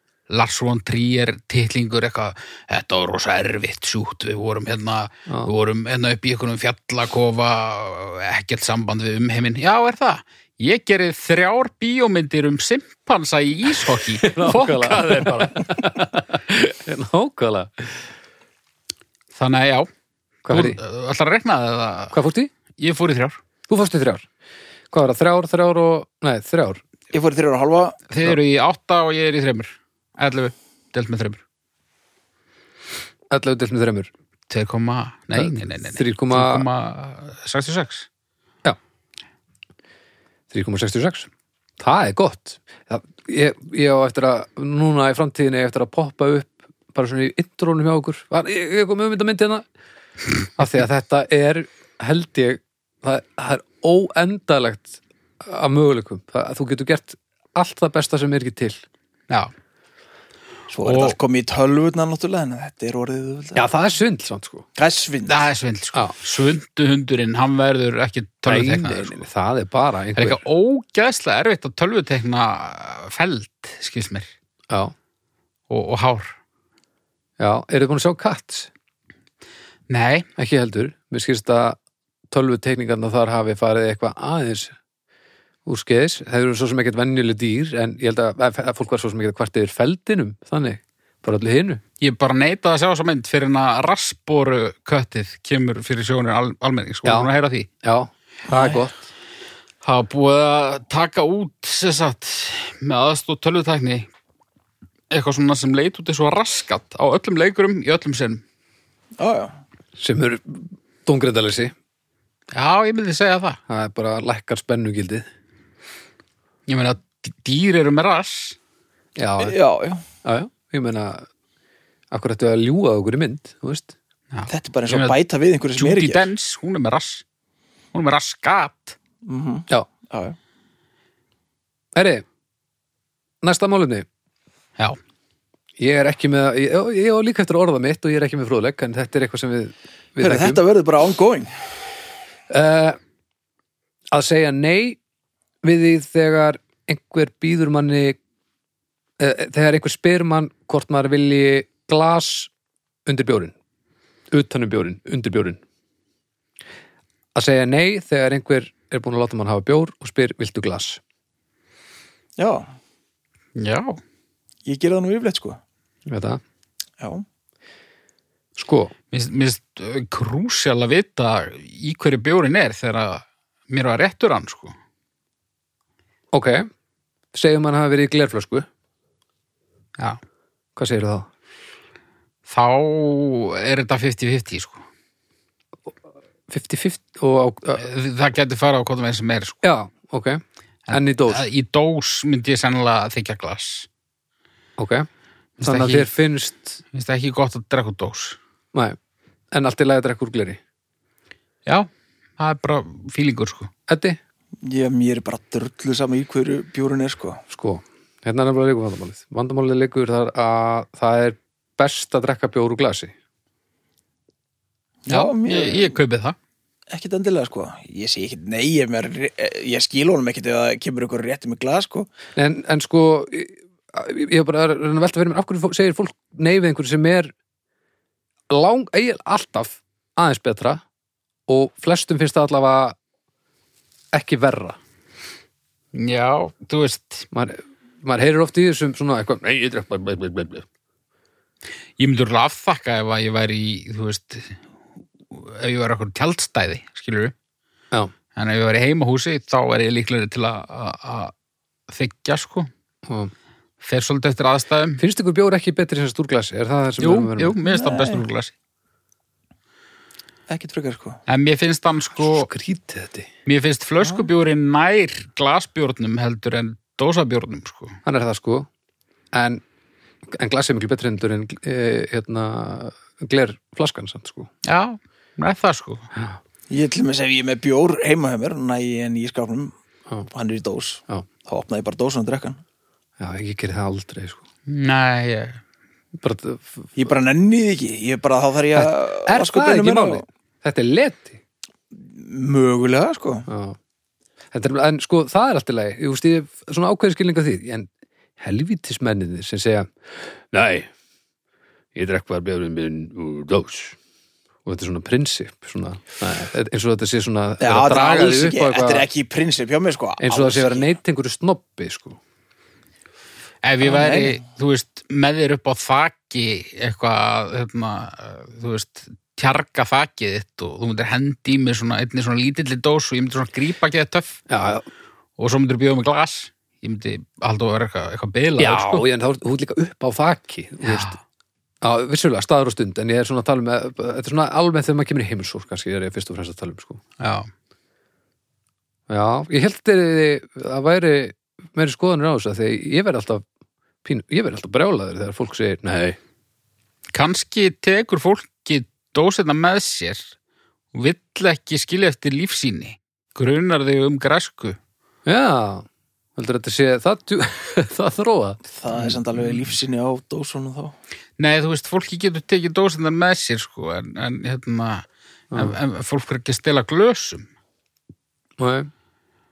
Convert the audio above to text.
Lars von Trier titlingur eitthvað, þetta var rosa erfitt sjúkt, við vorum hérna, Já. við vorum hérna upp í einhvernum fjallakofa, ekkert samband við umheiminn. Já, er það? Ég gerði þrjár bíómyndir um simpansa í íshokki. Fokkaði þeir bara. Nákvæmlega Þannig að já, Hvað þú fór í? ætlar að rekna það? Hvað fórst í? Ég fór í þrjár. Þú fórst í þrjár Hvað var það? Þrjár, þrjár og... Nei, þrjár ég fór í þrjárhálfa Þið eru í átta og ég er í þreymur. 11, delt með þreymur. 11 delt með þremur 2, nei, nei, nei, nei, nei. 3,- 3,66. 3,66 Það er gott það, ég, ég á eftir að, núna í framtíðinni ég á eftir að poppa upp bara svona í intrónum hjá okkur Var, ég, ég kom um þetta myndi hérna af því að þetta er, held ég það, það er óendalegt af möguleikum það, þú getur gert allt það besta sem er ekki til Já, svo Og- er þetta allt komið í tölvutna náttúrulega en þetta er orðið auðveldara. Já, það er svindl samt sko græsvind það er svindl, sko. Já. Svunduhundurinn, hann verður ekki nei, tölvutekna. nei, Sko. nei, það er bara Það er einhver eitthvað ógæðslega erfitt að tölvutekna feld, skilst mér, Já, og, og hár. já, eru þið búin að sjá Cats? Nei, Ekki heldur, mér skilst að tölvu teikningarna þar hafi farið eitthvað aðeins úr skeiðis. Það eru svo sem ekkert venjuleg dýr en ég held að, að að fólk var svo sem ekkert hvart yfir feldinum, þannig, bara allir hinu. ég bara neita að sjá þessa mynd fyrir en að rasporu köttið kemur fyrir sjónur al almenning, sko. Já. Hún er að heyra af því. Já, það er gott. Það var búið að taka út sessat, með aðstóð tölvutækni eitthvað svona sem leit út eins og raskat á öllum leikurum í öllum sinnum. já, já. Sem eru dungrindalessi, Já, ég myndi segja það. það er bara lækkar spennugildið. Ég meina, dýr eru með ras. Já, já, já, já, já, ég meina, akkur ættu að ljúga að okkur í mynd, þú veist. þetta er bara eins Ég og meina, að bæta við einhverju sem er Judy ekki já, Dench, hún er með ras. Hún er með raskat. Já, Mhm. já. herri, næsta málumni. Já, Ég er ekki með, ég, ég á líka eftir að orða mitt og ég er ekki með fróðleik, en þetta er eitthvað sem við, við Hörru, þekkjum. þetta verður bara ongoing uh, að segja nei við því þegar einhver býður manni uh, þegar einhver spyr mann hvort maður vilji glas undir bjórin utanum bjórin, undir bjórin að segja nei þegar einhver er búin að láta mann hafa bjór og spyr viltu glas já, já. ég gerði það nú yfirleitt sko Ég veit það. já, sko, Mér finnst uh, krúsjál að vita í hverju bjórin er þegar að mér var réttur hann, sko. ok segjum mann hafa verið í glerflösku Já. hvað segir þá? Þá er þetta 50-50, sko. 50-50 og á, Það getur fara á hvað það sem er, sko. já, ok enn í dós, Að Í dós myndi ég sennilega þykja glas. ok Finnst þannig að ekki- þér finnst Finnst það ekki gott að drekka úr dós? Nei, en allt í lagi að drekka úr gleri. Já, það er bara fílingur sko. Eddi? ég, mér er bara drullu sama í hverju bjórun er sko Sko, hérna er nefnilega leikur vandamálið. Vandamálið leikur þar að það er best að drekka bjór úr glasi. Já, mér- ég, ég kaupi það. ekkert endilega sko ég sé ekkert nei, ég, mér, ég skil honum ekkert ef það kemur ykkur rétti með glas sko En, en sko, ég, ég hef bara að reyna að velta fyrir mér, af hverju fó- segir fólk nei við einhverju sem er lang, eigin alltaf aðeins betra og flestum finnst það allavega ekki verra. Já, þú veist, Maður, maður heyrir oft í þessum svona eitthvað, nei, ég drekka bara blei, blei, blei. ég myndi alveg afþakka ef að ég væri í, þú veist, ef ég væri okkur tjaldstæði, skilur við. Já, En ef ég væri í heimahúsi, þá er ég líklegri til að- að að þykja sko. og Fer svolítið eftir aðstæðum. finnst ykkur bjór ekki betri sem stúr glasi? Er það það sem Jú, við erum að vera með? jú, mér finnst það Nei. bestur úr glasi. ekkert frekar sko En mér finnst hann sko, skrítið þetta mér finnst flöskubjóri nær glasbjórnum heldur en dósabjórnum sko. hann er það sko en, en glasið er miklu betri heldur en eh, hérna, gler flaskan samt sko Já, með það sko. Ég til með segja, ég er með bjór heima hjá mér, næ ég en í skapnum, Já. hann er í dós. Já. Þá opnaði ég bara dósun og drekkan. Já, ég gerir það aldrei sko Nei, ég... Bara, eh, Ég bara nenni því ekki, ég bara þá þarf ég að er það vaska upp ekki einu máli? Þetta er leti Mögulega, sko. Já. Þetta er, en sko, það er allt í lagi. Ég veist, ég hef svona ákveðin skilning á því. En helvítismenninir sem segja, nei, ég drekk bara björnum minn úr dós. Og þetta er svona prinsip, svona, nei, eins og þetta sé svona, Já, vera að þetta er draga alls því upp ekki, á þetta er eitthvað, ekki í prinsip hjá mér, sko. eins og það alls sé að vera ekki. neitt einhverju snobbi, sko. Ef ég Ah, Já, væri, nei. þú veist, með þér upp á þaki eitthvað, hérna, þú veist, tjarga þakið þitt og þú myndir hendi í mig svona, einni svona lítilli dós og ég myndir svona grípa ekki þetta töff Já, já, og svo myndir bjóða mig glas. Ég myndi halda að vera eitthvað, eitthvað bilað, já sko. en þá er hún líka upp á þakki, þú veist. Já, vissulega, staður og stund, en ég er svona að tala um, að- þetta er svona almennt þegar maður kemur í heimilsór, kannski, er ég fyrst og fremst að tala um, sko. Já. Já, ég held að það væri meiri skoðanir á þess að því ég verð alltaf pín, ég verð alltaf brjálaður þegar fólk segir nei, Kanski tekur fólki dósina með sér og vill ekki skilja eftir lífsýni. Grunar þig um græsku. já heldur þetta sé, það, djú, það þróa Það er samt Mm. alveg lífsinni á dósun og þá. Nei, þú veist, fólki getur tekið dósina með sér, sko, en, en hérna, en, en fólk er ekki að stela glösum. nei,